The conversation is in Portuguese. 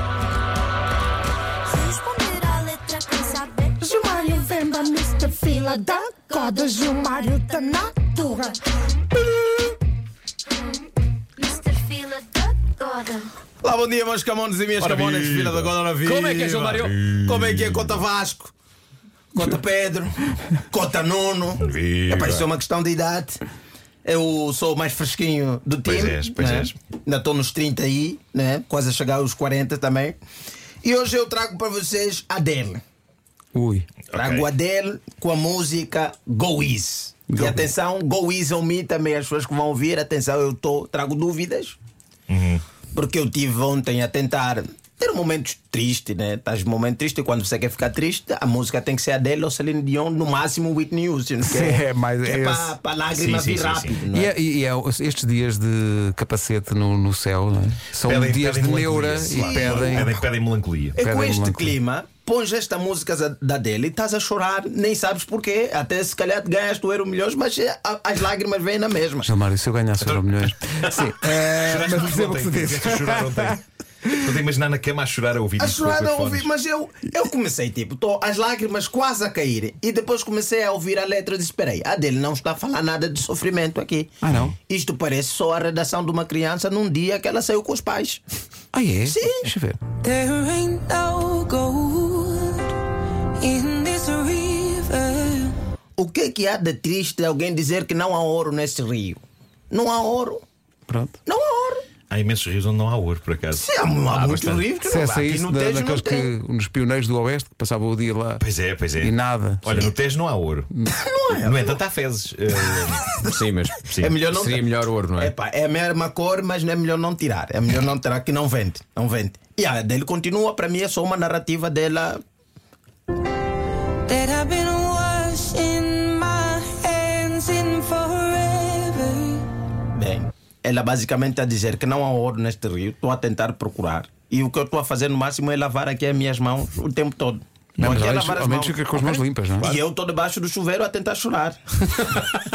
Responder à letra quem sabe. Gilmário Vemba, Mr. Fila da Coda, Gilmário da Natura. Mr. Fila da Coda. Lá bom dia, meus camones e minhas camonas, filha da Godora Viva. Como é que é, João Mário? Como é que é? Conta Vasco, conta Pedro, conta Nuno. Viva. Epá, isso é uma questão de idade. Eu sou o mais fresquinho do time. Pois és, pois né? és. Ainda estou nos 30 aí, né? quase a chegar aos 40 também. E hoje eu trago para vocês a Adele. Ui. Trago Ok. a Adele com a música Go Easy. E atenção, Go Easy on me também, as pessoas que vão ouvir, atenção, eu tô, trago dúvidas. Uhum. Porque eu tive ontem a tentar ter momentos tristes, né? Estás num momento triste e quando você quer ficar triste, a música tem que ser Adele ou Celine Dion, no máximo Whitney Houston. Que É, mas que é é esse. para a lágrima Sim, sim, vir sim, rápido. sim. não é? E, é- e é estes dias de capacete no, no céu, não é? São Pedem- dias pedem de neura melancolia, e claro. pedem. Pedem, pedem melancolia. É Pedem com este melancolia. clima, pões esta música za- da dele e estás a chorar, nem sabes porquê. Até se calhar ganhaste o euro milhões, mas é, a- as lágrimas vêm na mesma. Gilmário, se eu ganhasse euro milhões. Sim, é, Choraste mas muito percebo o que ontem, tu dizes. disseste que chorar ontem. Estou a imaginar na cama a chorar a ouvir A isto com chorar os a fones. ouvir, mas eu, eu comecei tipo, tô, as lágrimas quase a caírem. E depois comecei a ouvir a letra e disse: Peraí, a dele não está a falar nada de sofrimento aqui. Ah, não? Isto parece só a redação de uma criança num dia que ela saiu com os pais. Ah, é? Sim. Deixa eu ver. There ain't no gold in this river. O que é que há de triste alguém dizer que não há ouro nesse rio? Não há ouro. Pronto. Não há ouro. Há imensos rios onde não há ouro, por acaso. Se há, há muitos Ah, bastante. rios que Se não é há. Aqui saísse no da- Tejo daqueles não tem. que. nos pioneiros do Oeste que passavam o dia lá. Pois é, pois é. E nada. Olha, no Tejo não há ouro. Não é. No entanto, há fezes. Eh, Sim, mas Sim. É melhor não seria ter. melhor ouro, não é? Epá, é a mesma cor, mas não é melhor não tirar. É melhor não tirar que não vende. Não vende. E a dele continua, para mim é só uma narrativa dela. That I've been washing my hands in forever. Bem, ela basicamente está a dizer que não há ouro neste rio, estou a tentar procurar. E o que eu estou a fazer no máximo é lavar aqui as minhas mãos o tempo todo. Não, mas Estou aqui a ao menos- lavar as ao menos mãos. fica com as mãos limpas, não é? E eu estou debaixo do chuveiro a tentar chorar.